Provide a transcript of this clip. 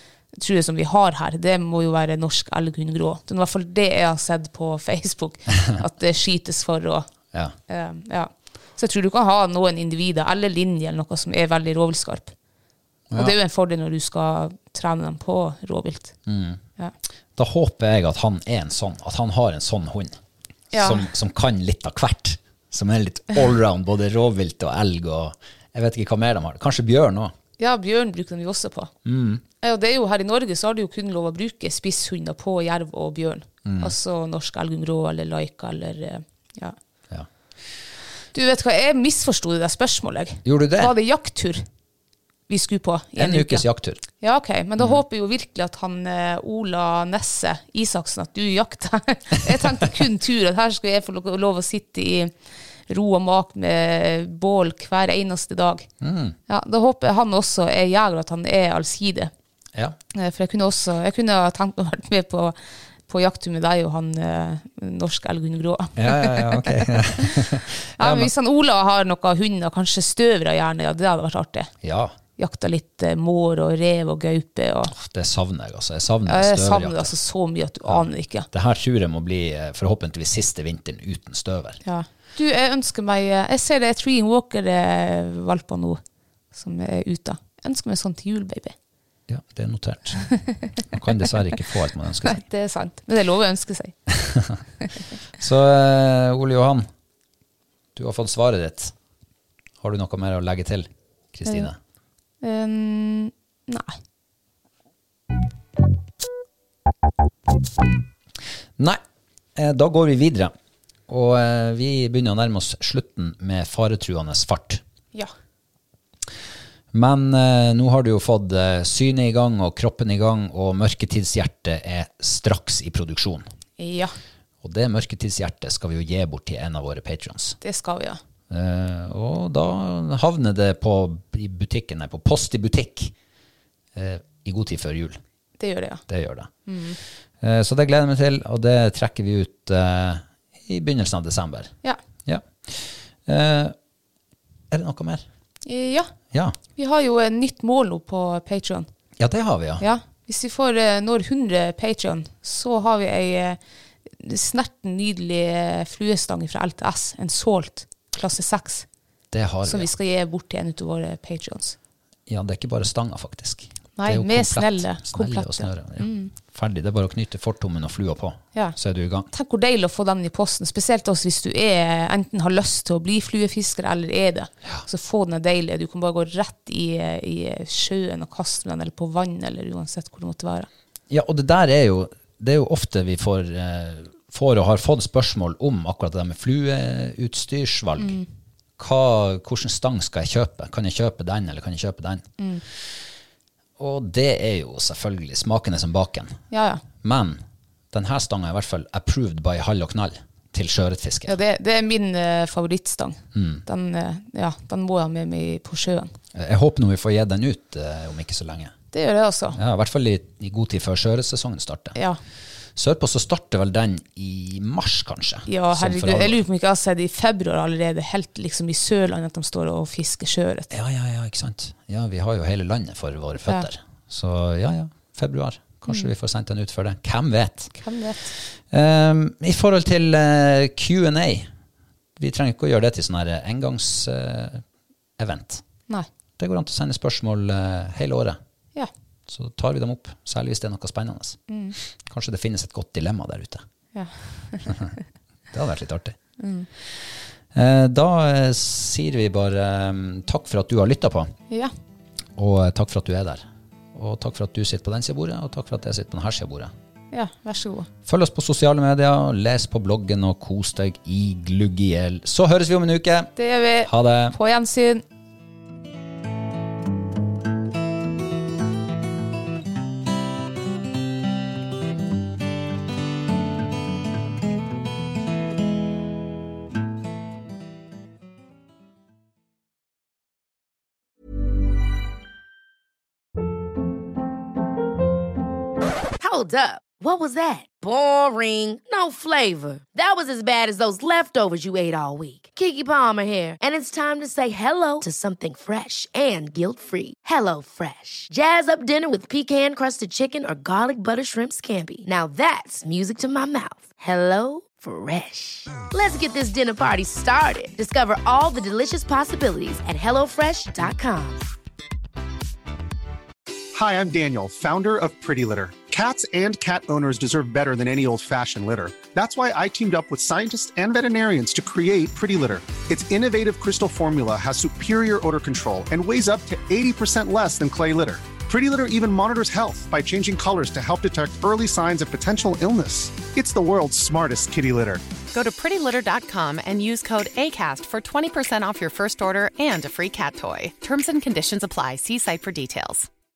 tror jeg som vi har her, det må jo være norsk elghund grå. Det er i hvert fall det jeg har sett på Facebook, at det skytes for å Ja. Eh, ja. Så jeg tror du kan ha noen individer eller linjer eller noe som er veldig rovviltskarp. Og det er jo en fordel når du skal trene dem på rovvilt. Mm. Ja. Da håper jeg at han er en sånn, at han har en sånn hund. Ja. Som, som kan litt av hvert. Som er litt allround, både rovvilt og elg og Jeg vet ikke hva mer de har. Kanskje bjørn òg. ja, bjørn bruker de jo også på. Mm. Ja, og det er jo, her i Norge så har du jo kun lov å bruke spisshunder på jerv og bjørn. Mm. Altså norsk elgumrå eller laika eller eh, ja. Ja. Du vet hva, jeg misforsto det der spørsmålet. jeg. Gjorde du det? Var det jakttur vi skulle på? i En ukes jakttur. Ja, ok. Men da håper jeg jo virkelig at han eh, Ola Nesse Isaksen, at du jakter. jeg tenkte kun tur, at her skulle jeg få lo- lov å sitte i ro og mak med bål hver eneste dag. Ja, da håper jeg han også er jeger, at han er allsidig. Ja. Eh, For jeg kunne også, jeg kunne ha tenkt meg å vært med på, på jakttur med deg og han eh, norsk Elgun Grå. Ja, ja, ja, ok. Ja, men hvis han Ola har noen hunder, kanskje støvere gjerne, ja, det hadde vært artig. ja. Jakta litt eh, mår og rev og gaupe og Åh, Det savner jeg, altså. Jeg savner Ja, jeg savner det støverjakta. altså så mye at du aner ikke. Det her tror jeg må bli eh, forhåpentligvis siste vinteren uten støver. Du, jeg ønsker meg eh, Jeg ser det er Tree and Walker-valper nå som er ute. Jeg ønsker meg sånn til jul, baby. Ja, det er notert. Man kan dessverre ikke få alt man ønsker Nei, seg. det er sant. Men det er lov å ønske seg. Så eh, Ole Johan, du har fått svaret ditt. Har du noe mer å legge til, Kristine? Eh. Um, nei. Nei, eh, da går vi videre. Og eh, vi begynner å nærme oss slutten med faretruende fart. Ja. Men eh, nå har du jo fått eh, synet i gang og kroppen i gang, og mørketidshjertet er straks i produksjon. Ja, Og det mørketidshjertet skal vi jo gi bort til en av våre patrions. det skal vi, ja. Eh, og da havner det på, i butikken, nei, på post i butikk eh, i god tid før jul. Det gjør det, ja. Det gjør det. Eh, så det gleder jeg meg til, og det trekker vi ut eh, i begynnelsen av desember. Ja. Ja. Eh, er det noe mer? ja. Ja. Vi har jo et nytt mål nå på Patrion. Ja, det har vi, ja. Ja. Hvis vi får eh, når 100 Patrion, så har vi ei eh, snerten nydelig eh, fluestang fra LTS, en Salt klasse 6, Det har som vi. vi skal gi bort til en av våre Patrions. Ja, det er ikke bare stanga, faktisk. Nei, Det er jo med komplett. snelle. Snelle Komplett, og ja. snøre. Ja. Ferdig. Det er bare å knyte fortommen og flua på, Ja. så er du i gang. Tenk hvor deilig å få den i posten, spesielt også hvis du er, enten har lyst til å bli fluefisker eller er det. Så få den deilig. Du kan bare gå rett i, i sjøen og kaste den, eller på vann, eller uansett hvor det måtte være. Ja, og det der er jo, det er jo ofte vi får, eh, får og har fått spørsmål om akkurat det der med flueutstyrsvalg. Mm. Hva, hvordan stang skal jeg kjøpe? Kan jeg kjøpe den, eller kan jeg kjøpe den? Mm. Og det er jo selvfølgelig smakende som baken. Ja, ja. Men denne stanga er i hvert fall approved by hall og knall til sjøørretfiske. ja det, det er min eh, favorittstang. Mm. Den, eh, ja, den må jeg ha med meg på sjøen. Jeg håper nå vi får gitt den ut eh, om ikke så lenge. Det gjør jeg også. Ja, I hvert fall i, i god tid før sjøørretsesongen starter. Ja. Sørpå så starter vel den i mars, kanskje? Ja, som for herregud. Jeg alvor. lurer på om ikke jeg har sett i februar allerede, helt liksom i Sørland, at de står og fisker sjøørret. Ja, ja, ja, ikke sant. Ja, vi har jo hele landet for våre føtter. Så ja, ja, februar. Mm. Kanskje vi får sendt den ut før det. Hvem vet? Hvem vet? Ehm, I forhold til eh, Q&A, vi trenger ikke å gjøre det til sånn her engangsevent. Nei. det går an til å sende spørsmål eh, hele året. Ja. Så tar vi dem opp, særlig hvis det er noe spennende. Mm. Kanskje det finnes et godt dilemma der ute. ja. Det hadde vært litt artig. Eh, Da eh, sier vi bare eh, takk for at du har lytta på, Ja. og eh, takk for at du er der. Og takk for at du sitter på den sida av bordet, og takk for at jeg sitter på denne sida av bordet. ja. Vær så god. Følg oss på sosiale medier, les på bloggen og kos deg i glugg i hjel. Så høres vi om en uke. Det gjør vi. Ha det. På gjensyn. Hold up. What was that? Boring. No flavor. That was as bad as those leftovers you ate all week. Kiki Palmer here, and it's time to say hello to something fresh and guilt-free. Hello Fresh. Jazz up dinner with pecan-crusted chicken or garlic butter shrimp scampi. Now that's music to my mouth. Hello Fresh. Let's get this dinner party started. Discover all the delicious possibilities at hellofresh.com. Hi, I'm Daniel, founder of Pretty Litter. Cats and cat owners deserve better than any old fashioned litter. That's why I teamed up with scientists and veterinarians to create Pretty Litter. Its innovative crystal formula has superior odor control and weighs up to 80% less than clay litter. Pretty Litter even monitors health by changing colors to help detect early signs of potential illness. It's the world's smartest kitty litter. Go to prettylitter.com and use code ACAST for 20% off your first order and a free cat toy. Terms and conditions apply. See site for details.